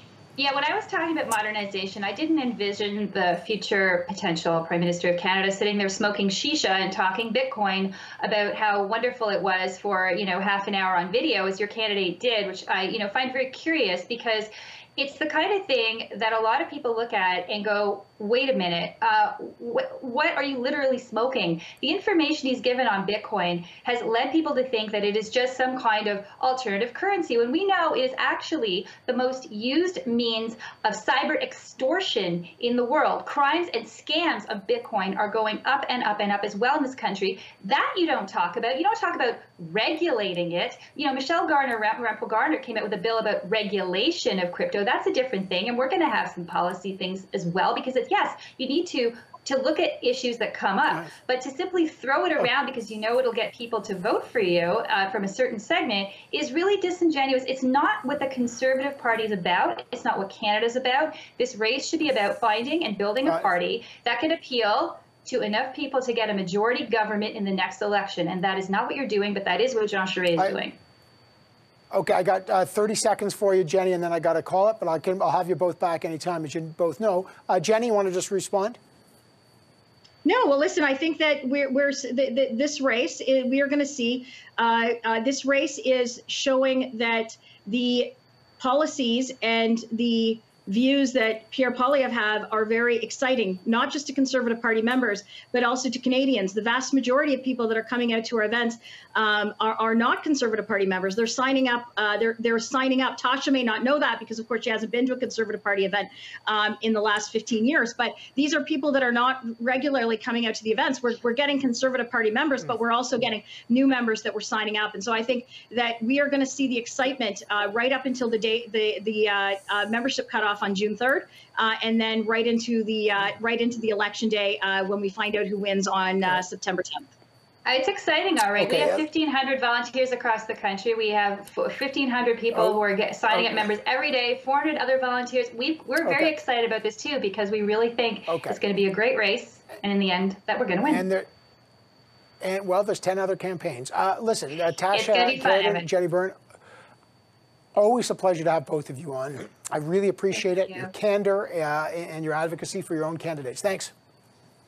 Yeah, when I was talking about modernization, I didn't envision the future potential Prime Minister of Canada sitting there smoking shisha and talking Bitcoin about how wonderful it was for, you know, half an hour on video as your candidate did, which I, you know, find very curious because it's the kind of thing that a lot of people look at and go, wait a minute, uh, wh- what are you literally smoking? The information he's given on Bitcoin has led people to think that it is just some kind of alternative currency when we know it is actually the most used means of cyber extortion in the world. Crimes and scams of Bitcoin are going up and up and up as well in this country. That you don't talk about. You don't talk about regulating it. You know, Michelle Garner, Rempel Garner came out with a bill about regulation of crypto. That's a different thing. And we're going to have some policy things as well because it's yes, you need to to look at issues that come up, but to simply throw it around because you know it'll get people to vote for you uh, from a certain segment is really disingenuous. It's not what the Conservative Party is about. It's not what Canada's about. This race should be about finding and building a party that can appeal to enough people to get a majority government in the next election. And that is not what you're doing, but that is what Jean Charest is I, doing. Okay, I got uh, 30 seconds for you, Jenny, and then I got to call it, but I can, I'll have you both back anytime, as you both know. Uh, Jenny, you want to just respond? No, well, listen. I think that we're, we're this race. Eh, we are going to see. Uh, uh, this race is showing that the policies and the views that Pierre Poilievre have are very exciting, not just to Conservative Party members, but also to Canadians. The vast majority of people that are coming out to our events um, are, are not Conservative Party members. They're signing up. Uh, they're they're signing up. Tasha may not know that because, of course, she hasn't been to a Conservative Party event um, in the last 15 years. But these are people that are not regularly coming out to the events. We're we're getting Conservative Party members, but we're also getting new members that were signing up. And so I think that we are going to see the excitement uh, right up until the day the the uh, uh, membership cutoff on June 3rd, uh, and then right into the uh, right into the election day uh, when we find out who wins on uh, September 10th. It's exciting, all right. Okay, we have uh, 1,500 volunteers across the country. We have 1,500 people Oh, who are get, signing okay. up members every day, 400 other volunteers. We, we're very Okay. excited about this too because we really think Okay. it's going to be a great race. And in the end, that we're going to win. And there, and well, there's ten other campaigns. Uh, listen, uh, Tasha, gonna be fun, Jordan, Jenny Byrne. Always a pleasure to have both of you on. I really appreciate it. you. Your candor uh, and your advocacy for your own candidates. Thanks.